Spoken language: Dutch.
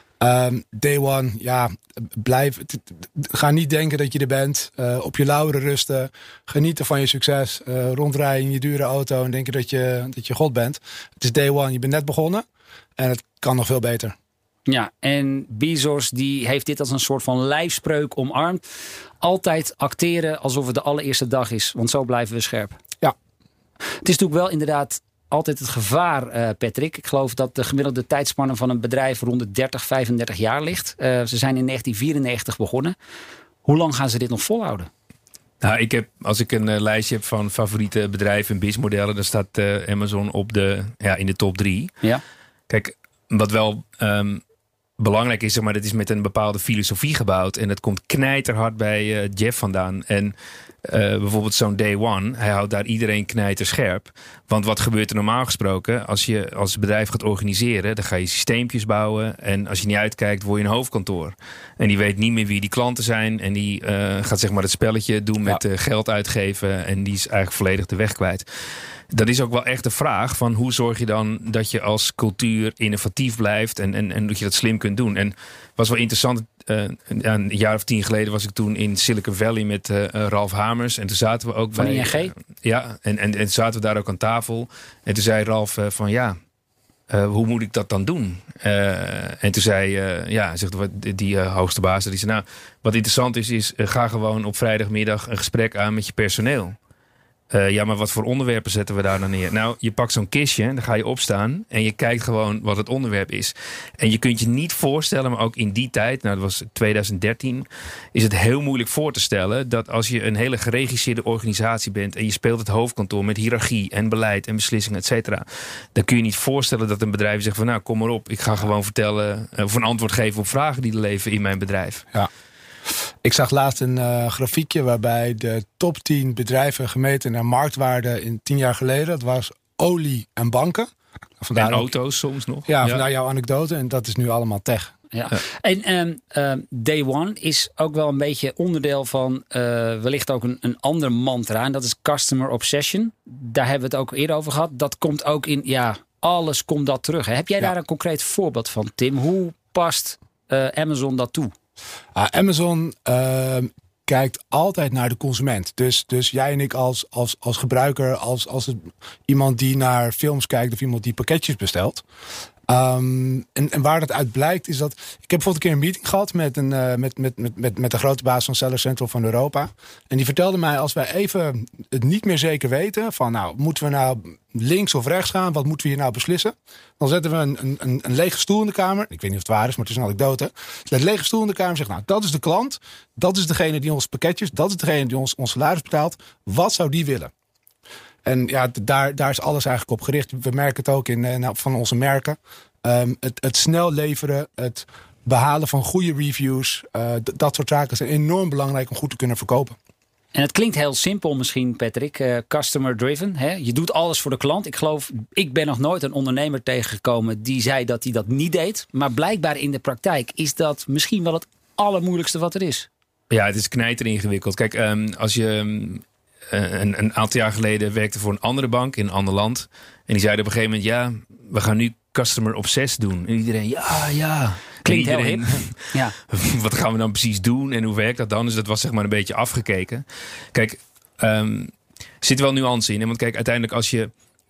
Ehm, day one, ja, blijf. Ga niet denken dat je er bent. Eh, op je lauweren rusten. Genieten van je succes. eh, rondrijden in je dure auto en denken dat je, dat je God bent. Het is day one. Je bent net begonnen. En het kan nog veel beter. Ja, en Bezos die heeft dit als een soort van lijfspreuk omarmd. Altijd acteren alsof het de allereerste dag is, want zo blijven we scherp. Ja. Het is natuurlijk wel inderdaad altijd het gevaar, eh, Patrick. Ik geloof dat de gemiddelde tijdspanne van een bedrijf rond de 30, 35 jaar ligt. Eh, ze zijn in 1994 begonnen. Hoe lang gaan ze dit nog volhouden? Nou, ik heb, als ik een eh, lijstje heb van favoriete bedrijven en businessmodellen, dan staat Amazon op de, ja, in de top drie. Ja, Kijk, wat wel ehm, belangrijk is, zeg maar, dat is met een bepaalde filosofie gebouwd. En dat komt knijterhard bij eh, Jeff vandaan. En eh, bijvoorbeeld zo'n day one, hij houdt daar iedereen knijter scherp. Want wat gebeurt er normaal gesproken? Als je als bedrijf gaat organiseren, dan ga je systeempjes bouwen. En als je niet uitkijkt, word je een hoofdkantoor. En die weet niet meer wie die klanten zijn. En die eh, gaat zeg maar het spelletje doen met geld uitgeven. En die is eigenlijk volledig de weg kwijt. Dat is ook wel echt de vraag van hoe zorg je dan dat je als cultuur innovatief blijft en, en, en dat je dat slim kunt doen. En was wel interessant, eh, een jaar of tien geleden was ik toen in Silicon Valley met eh, eh, Ralf Hamers. En toen zaten we ook Van bij... ING? ja, en, en, en zaten we daar ook aan tafel. En toen zei Ralf van ja, hoe moet ik dat dan doen? En toen zei, eh, ja, zegt die, hoogste baas, die zei nou, wat interessant is, is ga gewoon op vrijdagmiddag een gesprek aan met je personeel. Eh, ja, maar wat voor onderwerpen zetten we daar dan neer? Nou, je pakt zo'n kistje, dan ga je opstaan en je kijkt gewoon wat het onderwerp is. En je kunt je niet voorstellen, maar ook in die tijd, nou dat was 2013, is het heel moeilijk voor te stellen dat als je een hele geregisseerde organisatie bent en je speelt het hoofdkantoor met hiërarchie en beleid en beslissingen, et cetera, dan kun je niet voorstellen dat een bedrijf zegt van nou kom maar op, ik ga gewoon vertellen eh, of een antwoord geven op vragen die er leven in mijn bedrijf. Ik zag laatst een eh, grafiekje waarbij de top 10 bedrijven gemeten naar marktwaarde in 10 jaar geleden. Dat was olie en banken. Vandaar en auto's soms nog. Ja, vandaar jouw anekdote. En dat is nu allemaal tech. Ja. En ehm, ehm, Day One is ook wel een beetje onderdeel van eh, wellicht ook een, een ander mantra. En dat is Customer Obsession. Daar hebben we het ook eerder over gehad. Dat komt ook in, ja, alles komt dat terug. Hè. Heb jij Ja. daar een concreet voorbeeld van, Tim? Hoe past eh, Amazon dat toe? Ah, Amazon ehm, kijkt altijd naar de consument. Dus, dus jij en ik als, als, als gebruiker, als, als iemand die naar films kijkt of iemand die pakketjes bestelt. Ehm, en, waar dat uit blijkt is dat. Ik heb bijvoorbeeld een keer een meeting gehad met, een, eh, met, met, met, met, met de grote baas van Seller Central van Europa. En die vertelde mij: als wij even het niet meer zeker weten. van nou, moeten we nou links of rechts gaan? Wat moeten we hier nou beslissen? Dan zetten we een, een, een, lege stoel in de kamer. Ik weet niet of het waar is, maar het is een anekdote. Een lege stoel in de kamer zegt: Nou, dat is de klant. Dat is degene die ons pakketjes. Dat is degene die ons, ons salaris betaalt. Wat zou die willen? En ja, daar, daar is alles eigenlijk op gericht. We merken het ook in, eh, nou, van onze merken. Ehm, het, het snel leveren, het behalen van goede reviews. eh, d- dat soort zaken zijn enorm belangrijk om goed te kunnen verkopen. En het klinkt heel simpel misschien, Patrick. eh, customer driven. Hè? Je doet alles voor de klant. Ik geloof, ik ben nog nooit een ondernemer tegengekomen die zei dat hij dat niet deed. Maar blijkbaar in de praktijk is dat misschien wel het allermoeilijkste wat er is. Ja, het is knijter ingewikkeld. Kijk, ehm, als je ehm, eh, een, een aantal jaar geleden werkte voor een andere bank in een ander land. En die zeiden op een gegeven moment, ja, we gaan nu customer obsessed doen. En iedereen, ja, ja. Klinkt heel iedereen, Ja. wat gaan we dan precies doen en hoe werkt dat dan? Dus dat was zeg maar een beetje afgekeken. Kijk, er zit wel nuance in. Hè? Want kijk, uiteindelijk als je...